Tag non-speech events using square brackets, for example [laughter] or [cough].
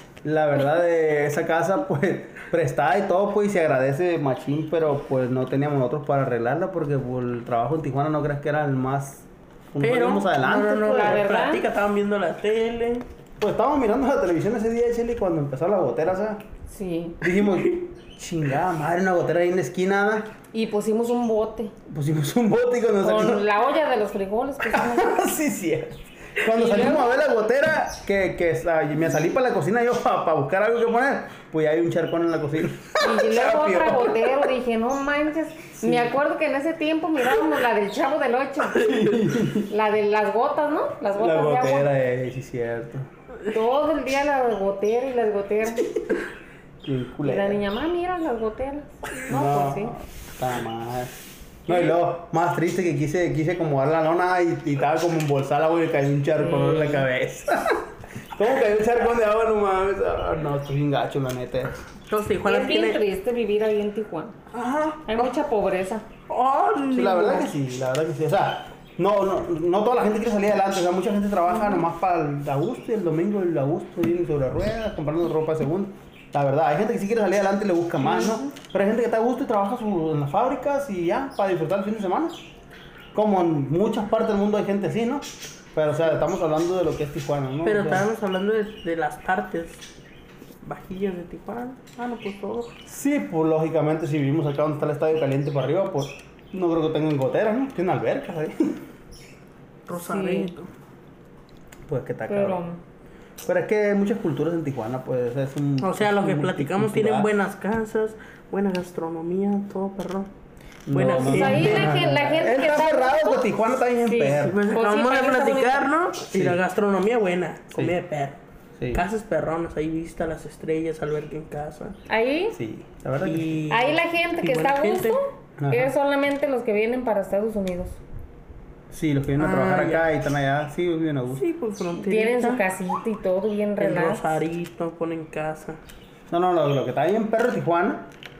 La verdad de esa casa, pues, prestada y todo, pues, y se agradece machín, pero pues no teníamos nosotros para arreglarla porque por el trabajo en Tijuana no crees que era el más... no Pero. íbamos adelante. no, no, no, pues, la la verdad. plática, estaban viendo la tele. Pues estábamos mirando la televisión ese día, Chile, cuando empezó la gotera, o sea, Sí. dijimos, [laughs] chingada madre, una gotera ahí en la esquina, Ana". Y pusimos un bote. pusimos un bote y cuando salimos- [laughs] Con la olla de los frijoles pues, pusimos. sí, cierto. Cuando Y salimos luego- a ver la gotera, que, que sa- me salí para la cocina yo [laughs] para buscar algo que poner, pues ya hay un charcón en la cocina. [laughs] Y luego Chapio. otra gotero, dije, no manches. Me acuerdo que en ese tiempo mirábamos la del Chavo [laughs] del Ocho. La de las gotas, ¿no? Las gotas La de agua. gotera, eh, sí, cierto. Todo el día la gotera y las goteras. Bien Y la culera. niña, mamá, mira las goteras. No, pues sí. Está mal. No, y luego, más triste que quise, quise acomodar la lona y, y estaba como embolsada la agua y cayó un charcón Mm. en la cabeza. [laughs] ¿Cómo cayó un charcón de agua? No mames. Ah, No, estoy bien gacho, la neta. Entonces, Es Tijuana bien tiene. triste vivir ahí en Tijuana. Ajá. Hay mucha pobreza. Oh, Sí, la verdad que sí, la verdad que sí. O sea, no, no, no toda la gente quiere salir adelante. O sea, mucha gente trabaja nomás para el agosto y el domingo el agosto vienen sobre ruedas comprando ropa de segundo. La verdad, hay gente que sí quiere salir adelante y le busca más, ¿no? Pero hay gente que está a gusto y trabaja su- en las fábricas y ya, para disfrutar el fin de semana. Como en muchas partes del mundo hay gente así, ¿no? Pero, o sea, estamos hablando de lo que es Tijuana, ¿no? Pero O sea, estábamos hablando de, de las partes bajillas de Tijuana. Ah, no, pues todo. Sí, pues lógicamente si vivimos acá donde está el estadio caliente para arriba, pues no creo que tengan goteras, ¿no? Tienen albercas ahí. [laughs] Rosarito. Pues que está Pero cabrón. Pero es que hay muchas culturas en Tijuana, pues es un... O sea, lo es que un platicamos tienen multicultural. buenas casas, buena gastronomía, todo perro. No, Buena no, no, gente. no, Ahí la no, gen- no, la no. gente que Está está cerrado, roto. pues Tijuana está bien Sí, perro. Pues Pues sí, acabamos de también está platicar, ¿no? Sí. Y la gastronomía buena, comida Sí. de perro. Sí. Casas perronas, ahí vista las estrellas, albergue en casa. Ahí, Sí, la verdad que sí. Y ahí la gente y que buena está a gente. gusto Ajá. es solamente los que vienen para Estados Unidos. Sí, los que vienen a Ah, trabajar ya. acá y están allá, sí, bien a gusto. Sí, pues fronterita. Tienen su casita y todo bien El relax. rosarito, ponen casa. No, no, lo, lo que está ahí en Perro Tijuana